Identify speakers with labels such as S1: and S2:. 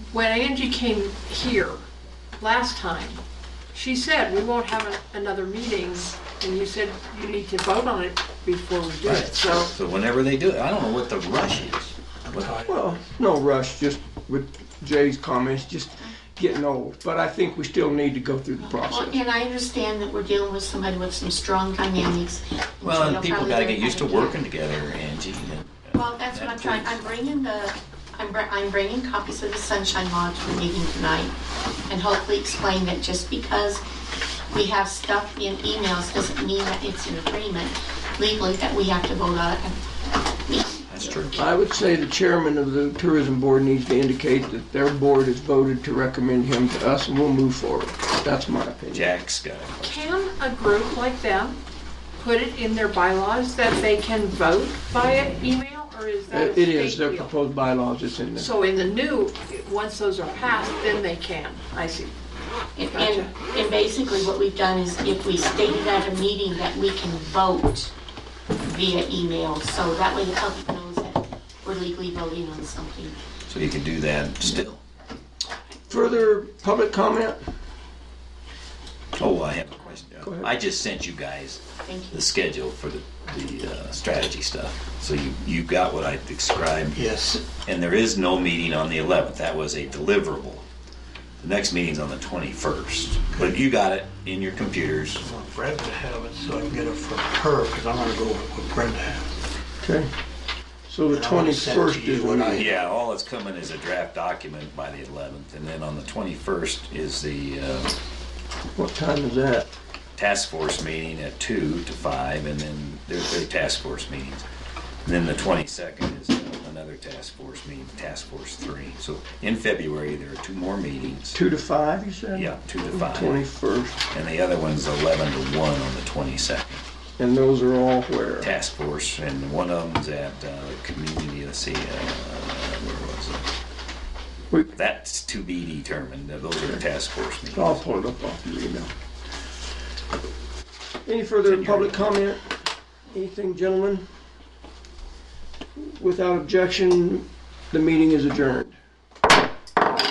S1: When Angie came here last time, she said, we won't have a- another meeting, and you said you need to vote on it before we do it, so.
S2: So whenever they do it, I don't know what the rush is.
S3: Well, no rush, just with Jay's comments, just getting old. But I think we still need to go through the
S4: Well,
S3: process.
S4: and I understand that we're dealing with somebody with some strong dynamics.
S2: Well,
S4: They'll
S2: and people
S4: probably
S2: gotta
S4: learn
S2: get
S4: how
S2: used to
S4: do
S2: working
S4: it.
S2: together, Angie. and-
S4: Well, that's what I'm trying, I'm bringing the, I'm, br- I'm bringing copies of the sunshine law to the meeting tonight and hopefully explain that just because we have stuff in emails doesn't mean that it's an agreement legally that we have to vote on it.
S2: That's true.
S3: I would say the chairman of the tourism board needs to indicate that their board has voted to recommend him to us and we'll move forward. That's my opinion.
S2: Jack's got it.
S1: Can a group like them put it in their bylaws that they can vote via email, or is that a
S3: It it is,
S1: state
S3: their
S1: deal?
S3: proposed bylaws is in there.
S1: So in the new, once those are passed, then they can, I see.
S4: And, and- and basically what we've done is if we stated at a meeting that we can vote via email, so that way the public knows that we're legally voting on something.
S2: So you can do that still.
S3: Further public comment?
S2: Oh, I have a question.
S3: ahead.
S2: I just sent you guys
S4: Thank
S2: the
S4: you.
S2: schedule for the, the uh, strategy stuff. So you, you got what I described.
S5: Yes,
S2: And there is no meeting on the 11th. That was a deliverable. The next meeting's on the 21st. But you got it in your computers.
S5: I want Brenda to have it so I can get it from her, because I'm gonna go with what Brenda has.
S3: Okay. So the
S5: And I wanna send to
S3: 21st is
S5: you
S3: when
S5: what I-
S3: I,
S2: Yeah, all that's coming is a draft document by the 11th. And then on the 21st is the uh,
S3: what time is that?
S2: task force meeting at 2 to 5. And then there's their task force meetings. And then the 22nd is uh, another task force meeting, Task Force 3. So in February, there are two more meetings.
S3: Two to five, you said?
S2: Yeah, 2 to 5.
S3: 21st.
S2: And the other one's 11 to 1 on the 22nd.
S3: And those are all where?
S2: task force, and one of them's at uh, community. Let's see, uh, where
S3: We-
S2: was it? That's to be determined. Now, Those are the task force
S3: I'll
S2: meetings.
S3: pull it up off your email. Any further public comment? Anything, gentlemen? Without objection, the meeting is adjourned.